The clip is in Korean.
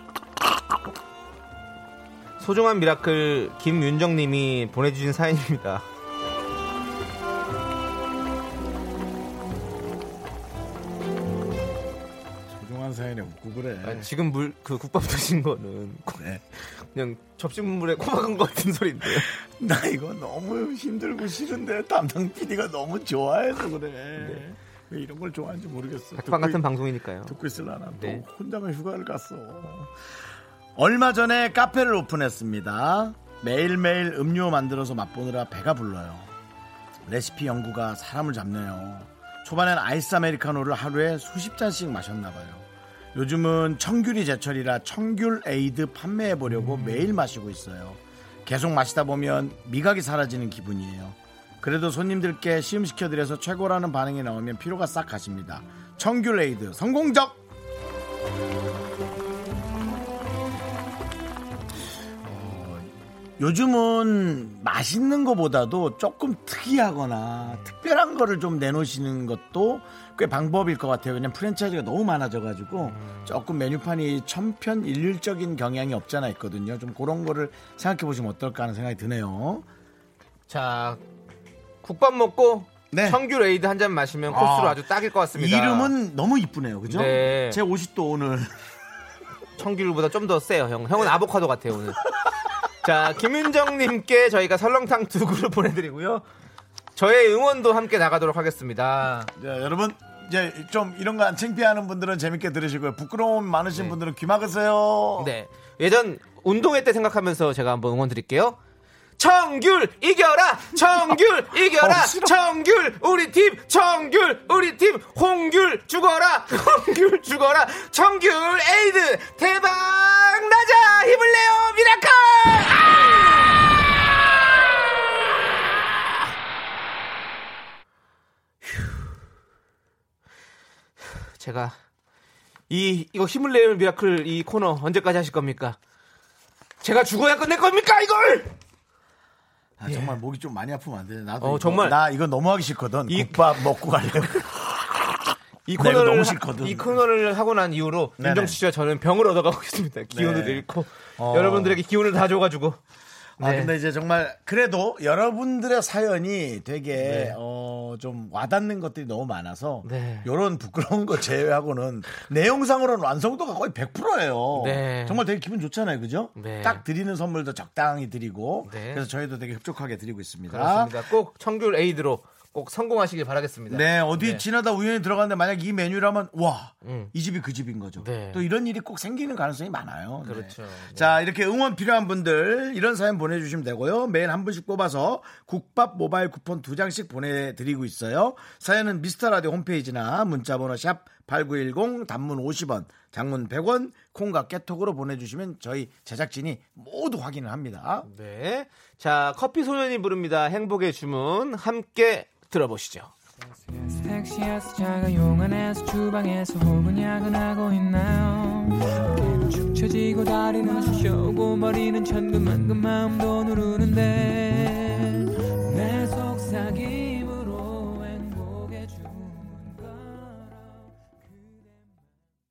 소중한 미라클 김윤정님이 보내주신 사연입니다. 소중한 사연에 웃고 그래. 아니, 지금 물 그 국밥 드신 거는 고- 네. 그냥 접시물에 코박은 것 같은 소리인데요. 나 이거 너무 힘들고 싫은데 담당 PD가 너무 좋아해서 그래. 왜 이런 걸 좋아하는지 모르겠어. 백반 같은 듣고 네. 방송이니까요. 듣고 있을라나 네. 또 혼자만 휴가를 갔어 얼마 전에 카페를 오픈했습니다 매일매일 음료 만들어서 맛보느라 배가 불러요 레시피 연구가 사람을 잡네요 초반엔 아이스 아메리카노를 하루에 수십 잔씩 마셨나봐요 요즘은 청귤이 제철이라 청귤 에이드 판매해보려고 매일 마시고 있어요 계속 마시다 보면 미각이 사라지는 기분이에요 그래도 손님들께 시음시켜드려서 최고라는 반응이 나오면 피로가 싹 가십니다. 청귤레이드 성공적! 요즘은 맛있는 거보다도 조금 특이하거나 특별한 거를 좀 내놓으시는 것도 꽤 방법일 것 같아요. 왜냐면 프랜차이즈가 너무 많아져가지고 조금 메뉴판이 천편일률적인 경향이 없잖아 있거든요. 좀 그런 거를 생각해 보시면 어떨까 하는 생각이 드네요. 자, 국밥 먹고 네. 청귤 에이드 한 잔 마시면 코스로 아, 아주 딱일 것 같습니다. 이름은 너무 이쁘네요, 그죠? 네. 제 옷이 또 오늘 청귤보다 좀 더 세요, 형. 형은 아보카도 같아요, 오늘. 자, 김윤정님께 저희가 설렁탕 두 그릇 보내드리고요. 저의 응원도 함께 나가도록 하겠습니다. 자, 여러분 이제 좀 이런 거 안 창피하는 분들은 재밌게 들으시고요. 부끄러움 많으신 네. 분들은 귀 막으세요. 네. 예전 운동회 때 생각하면서 제가 한번 응원 드릴게요. 청귤 이겨라! 청귤 이겨라! 어, 싫어. 청귤 우리 팀! 청귤 우리 팀! 홍귤 죽어라! 홍귤 죽어라! 청귤 에이드 대박 나자! 힘을 내요 미라클! 아! 휴. 제가 이 이거 힘을 내는 미라클 이 코너 언제까지 하실 겁니까? 제가 죽어야 끝낼 겁니까 이걸? 아, 정말 목이 좀 많이 아프면 안 되네. 나도 예. 어, 이거, 정말. 나 이거 너무 하기 싫거든. 이- 국밥 먹고 갈래요. 이 나 네, 이거 코너를 너무 하- 싫거든. 이 코너를 하고 난 이후로 네네. 윤정수 씨와 저는 병을 얻어가고 있습니다. 기운을 네. 잃고 어. 여러분들에게 기운을 다 줘가지고 아 네. 근데 이제 정말 그래도 여러분들의 사연이 되게 어, 좀 와닿는 것들이 너무 많아서 네. 이런 부끄러운 거 제외하고는 내용상으로는 완성도가 거의 100%예요. 네. 정말 되게 기분 좋잖아요, 그죠? 네. 딱 드리는 선물도 적당히 드리고 네. 그래서 저희도 되게 흡족하게 드리고 있습니다. 그렇습니다. 꼭 청귤 에이드로 꼭 성공하시길 바라겠습니다. 네, 어디 네. 지나다 우연히 들어갔는데 만약 이 메뉴라면 와, 음. 이 집이 그 집인 거죠. 네. 또 이런 일이 꼭 생기는 가능성이 많아요. 네. 그렇죠. 네. 자, 이렇게 응원 필요한 분들 이런 사연 보내주시면 되고요. 매일 한 분씩 뽑아서 국밥 모바일 쿠폰 두 장씩 보내드리고 있어요. 사연은 미스터 라디오 홈페이지나 문자번호 샵 8910 단문 50원, 장문 100원, 콩과 깨톡으로 보내주시면 저희 제작진이 모두 확인을 합니다. 네. 자 커피 소년이 부릅니다. 행복의 주문 함께 들어보시죠. 택시에서 차가 용안에서 주방에서 혹은 야근하고 있나요 어깨는 축 처지고 다리는 쑤셔고 머리는 천근만근 마음도 누르는데 내 속삭임으로 행복해 주는 거라